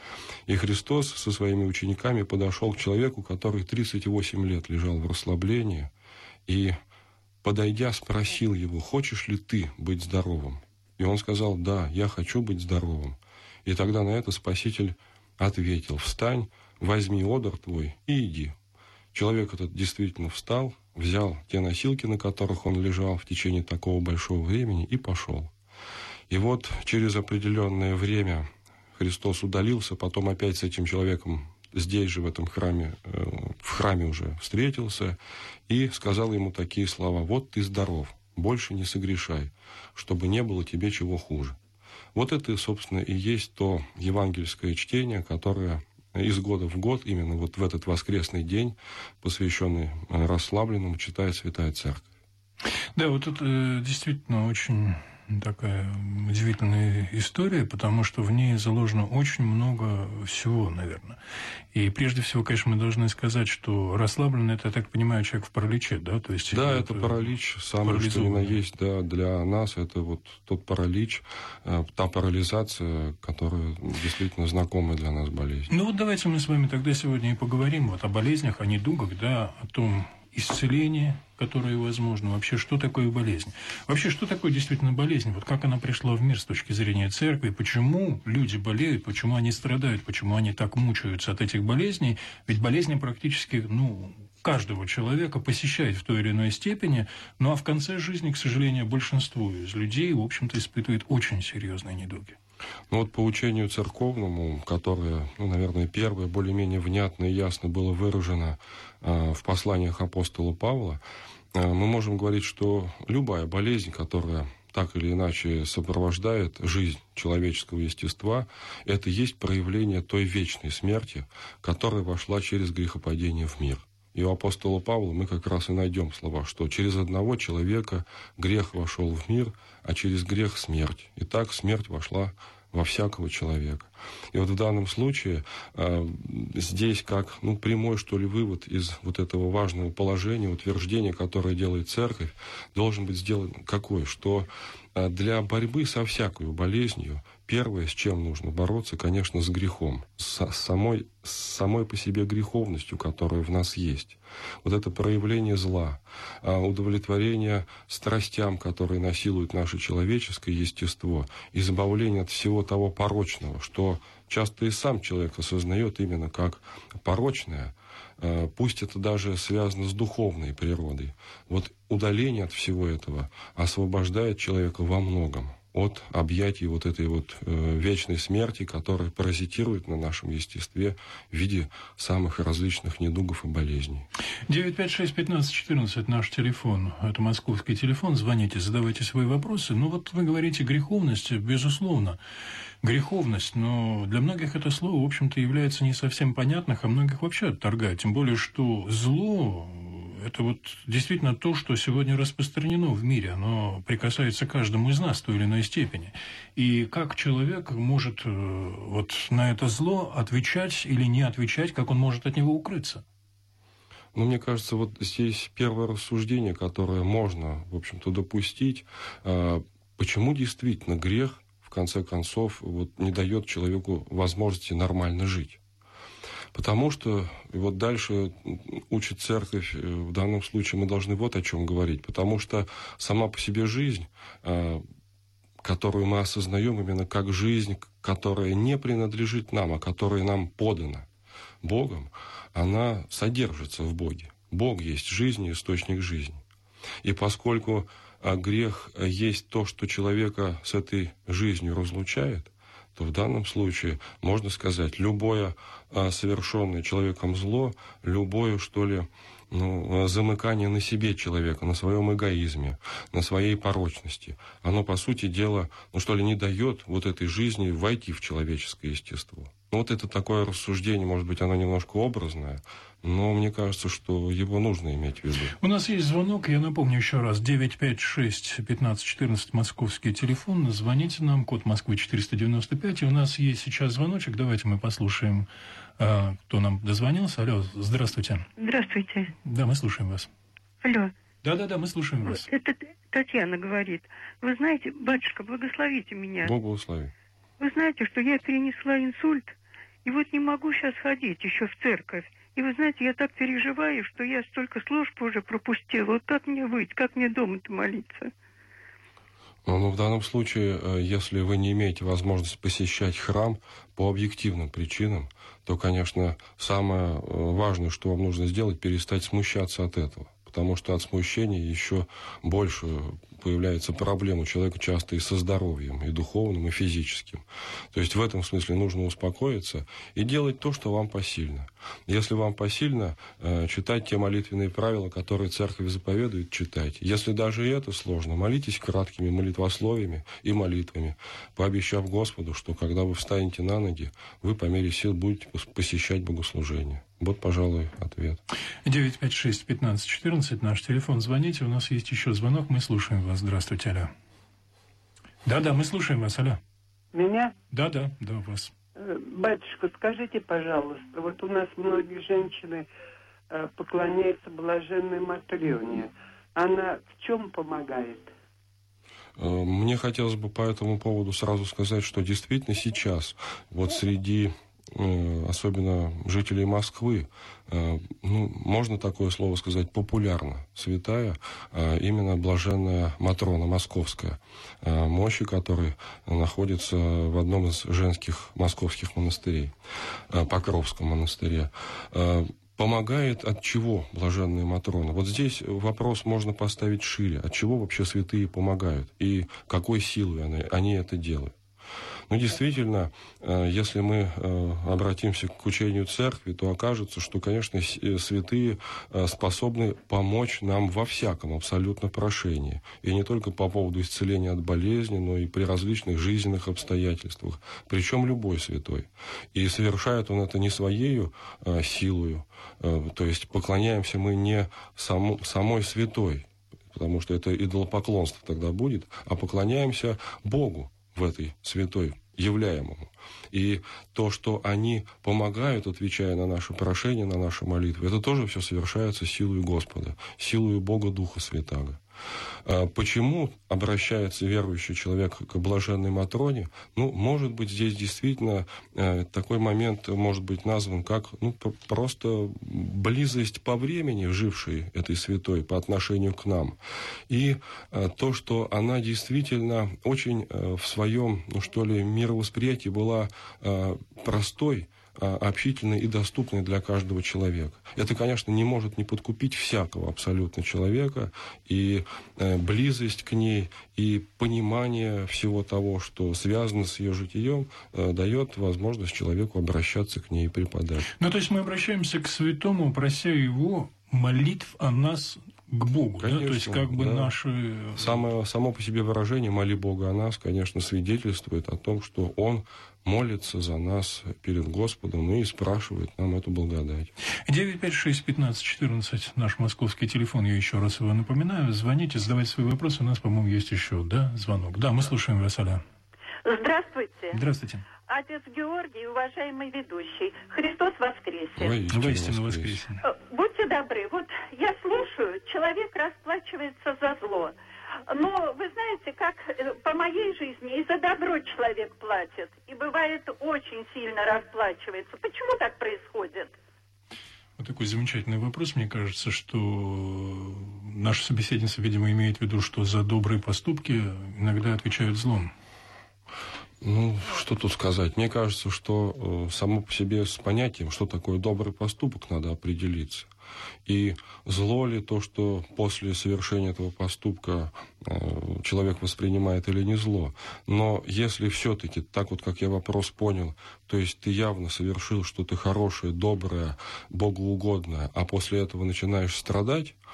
И Христос со своими учениками подошел к человеку, который 38 лет лежал в расслаблении, и, подойдя, спросил его, «Хочешь ли ты быть здоровым?» И он сказал, «Да, я хочу быть здоровым». И тогда на это Спаситель ответил, «Встань, возьми одор твой и иди». Человек этот действительно встал, взял те носилки, на которых он лежал в течение такого большого времени, и пошел. И вот через определенное время Христос удалился, потом опять с этим человеком здесь же, в этом храме, э, в храме уже встретился и сказал ему такие слова. «Вот ты здоров, больше не согрешай, чтобы не было тебе чего хуже». Вот это, собственно, и есть то евангельское чтение, которое из года в год, именно вот в этот воскресный день, посвященный э, расслабленному, читает Святая Церковь. Да, вот это э, действительно очень такая удивительная история, потому что в ней заложено очень много всего, наверное. И прежде всего, конечно, мы должны сказать, что расслабленный, это, я так понимаю, человек в параличе, да? То есть да, это, это паралич, самое что ни на есть, да, для нас это вот тот паралич, э, та парализация, которая действительно знакомая для нас болезнь. Ну вот давайте мы с вами тогда сегодня и поговорим вот о болезнях, о недугах, да, о том, исцеление, которое возможно, вообще что такое болезнь. Вообще, что такое действительно болезнь, вот как она пришла в мир с точки зрения церкви, почему люди болеют, почему они страдают, почему они так мучаются от этих болезней, ведь болезни практически, ну, каждого человека посещает в той или иной степени, ну а в конце жизни, к сожалению, большинство из людей, в общем-то, испытывает очень серьезные недуги. Ну вот по учению церковному, которое, ну, наверное, первое более-менее внятно и ясно было выражено в посланиях апостола Павла, э, мы можем говорить, что любая болезнь, которая так или иначе сопровождает жизнь человеческого естества, это есть проявление той вечной смерти, которая вошла через грехопадение в мир – и у апостола Павла мы как раз и найдем слова, что через одного человека грех вошел в мир, а через грех смерть. И так смерть вошла во всякого человека. И вот в данном случае э, здесь как ну, прямой, что ли, вывод из вот этого важного положения, утверждения, которое делает церковь, должен быть сделан какой? Что а для борьбы со всякой болезнью первое, с чем нужно бороться, конечно, с грехом, с самой, с самой по себе греховностью, которая в нас есть. Вот это проявление зла, а, удовлетворение страстям, которые насилуют наше человеческое естество, избавление от всего того порочного, что часто и сам человек осознает именно как порочное, а, пусть это даже связано с духовной природой. Вот удаление от всего этого освобождает человека во многом от объятий вот этой вот э, вечной смерти, которая паразитирует на нашем естестве в виде самых различных недугов и болезней. 956-1514 наш телефон. Это московский телефон. Звоните, задавайте свои вопросы. Ну вот вы говорите греховность, безусловно. Греховность, но для многих это слово, в общем-то, является не совсем понятным, а многих вообще отторгает. Тем более, что зло это вот действительно то, что сегодня распространено в мире. Оно прикасается каждому из нас в той или иной степени. И как человек может э, вот на это зло отвечать или не отвечать, как он может от него укрыться? Ну, мне кажется, вот здесь первое рассуждение, которое можно, в общем-то, допустить, а, почему действительно грех, в конце концов, вот, не дает человеку возможности нормально жить. Потому что, и вот дальше учит церковь, э, в данном случае мы должны вот о чем говорить. Потому что сама по себе жизнь, э, которую мы осознаем именно как жизнь, которая не принадлежит нам, а которая нам подана Богом, она содержится в Боге. Бог есть жизнь и источник жизни. И поскольку э, грех есть то, что человека с этой жизнью разлучает, то в данном случае можно сказать, любое а, совершенное человеком зло, любое, что ли, ну, замыкание на себе человека, на своем эгоизме, на своей порочности, оно, по сути дела, ну что ли, не дает вот этой жизни войти в человеческое естество. Ну, вот это такое рассуждение, может быть, оно немножко образное, но мне кажется, что его нужно иметь в виду. У нас есть звонок, я напомню еще раз, 956-1514 московский телефон, звоните нам, код Москвы 495, и у нас есть сейчас звоночек, давайте мы послушаем, а, кто нам дозвонился. Алло, здравствуйте. Здравствуйте. Да, мы слушаем вас. Алло. Да-да-да, мы слушаем вас. Это Татьяна говорит. Вы знаете, батюшка, благословите меня. Бог благослови. Вы знаете, что я перенесла инсульт, и вот не могу сейчас ходить еще в церковь. И вы знаете, я так переживаю, что я столько служб уже пропустила. Вот как мне быть, как мне дома-то молиться? Ну, в данном случае, э, если вы не имеете возможности посещать храм по объективным причинам, то, конечно, самое э, важное, что вам нужно сделать, перестать смущаться от этого. Потому что от смущения еще больше появляется проблема у человека часто и со здоровьем, и духовным, и физическим. То есть в этом смысле нужно успокоиться и делать то, что вам посильно. Если вам посильно, э, читать те молитвенные правила, которые церковь заповедует, читать. Если даже и это сложно, молитесь краткими молитвословиями и молитвами, пообещав Господу, что когда вы встанете на ноги, вы по мере сил будете посещать богослужение. Вот, пожалуй, ответ. 956-1514, наш телефон. Звоните, у нас есть еще звонок, мы слушаем вас. Здравствуйте, алло. Да-да, мы слушаем вас, алло. Меня? Да-да, да, вас. Э, батюшка, скажите, пожалуйста, вот у нас многие женщины э, поклоняются блаженной Матрёне. Она в чем помогает? Э, мне хотелось бы по этому поводу сразу сказать, что действительно сейчас вот среди особенно жителей Москвы, э, ну, можно такое слово сказать, популярно, святая, э, именно блаженная Матрона Московская, мощи которой находится в одном из женских московских монастырей, Покровском монастыре помогает от чего блаженные Матроны? Вот здесь вопрос можно поставить шире. От чего вообще святые помогают? И какой силой они, они это делают? Ну, действительно, э, если мы э, обратимся к учению церкви, то окажется, что, конечно, э, святые способны помочь нам во всяком абсолютно прошении. И не только по поводу исцеления от болезни, но и при различных жизненных обстоятельствах. Причем любой святой. И совершает он это не своею силою, то есть поклоняемся мы не саму, самой святой, потому что это идолопоклонство тогда будет, а поклоняемся Богу, в этой святой являемому. И то, что они помогают, отвечая на наши прошения, на наши молитвы, это тоже все совершается силой Господа, силой Бога Духа Святаго. А почему обращается верующий человек к блаженной Матроне? Ну, может быть, здесь действительно э, такой момент может быть назван как ну, просто близость по времени, жившей этой святой по отношению к нам. И э, то, что она действительно очень э, в своем, ну что ли, мировосприятии была простой, общительной и доступной для каждого человека. Это, конечно, не может не подкупить всякого абсолютно человека, и э, близость к ней, и понимание всего того, что связано с ее житием, э, дает возможность человеку обращаться к ней и преподать. Ну, то есть мы обращаемся к святому, прося его молитв о нас к Богу, конечно, да? то есть как бы да. наши... Само, само по себе выражение «моли Бога о нас», конечно, свидетельствует о том, что Он молится за нас перед Господом и спрашивает нам эту благодать. 956-15-14, наш московский телефон, я еще раз его напоминаю. Звоните, задавайте свои вопросы, у нас, по-моему, есть еще, да, звонок. Да, мы слушаем вас, Аля. Здравствуйте. Здравствуйте. Отец Георгий, уважаемый ведущий, Христос воскресе. Воистину, воскресе. Э, Будьте добры, вот я слушаю, человек расплачивается за зло. Но вы знаете, как э, по моей жизни и за добро человек платит. И бывает очень сильно расплачивается. Почему так происходит? Вот такой замечательный вопрос. Мне кажется, что наша собеседница, видимо, имеет в виду, что за добрые поступки иногда отвечают злом. Ну, что тут сказать? Мне кажется, что э, само по себе с понятием, что такое добрый поступок, надо определиться. И зло ли то, что после совершения этого поступка э, человек воспринимает или не зло. Но если все-таки, так вот как я вопрос понял, то есть ты явно совершил что-то хорошее, доброе, богоугодное, а после этого начинаешь страдать,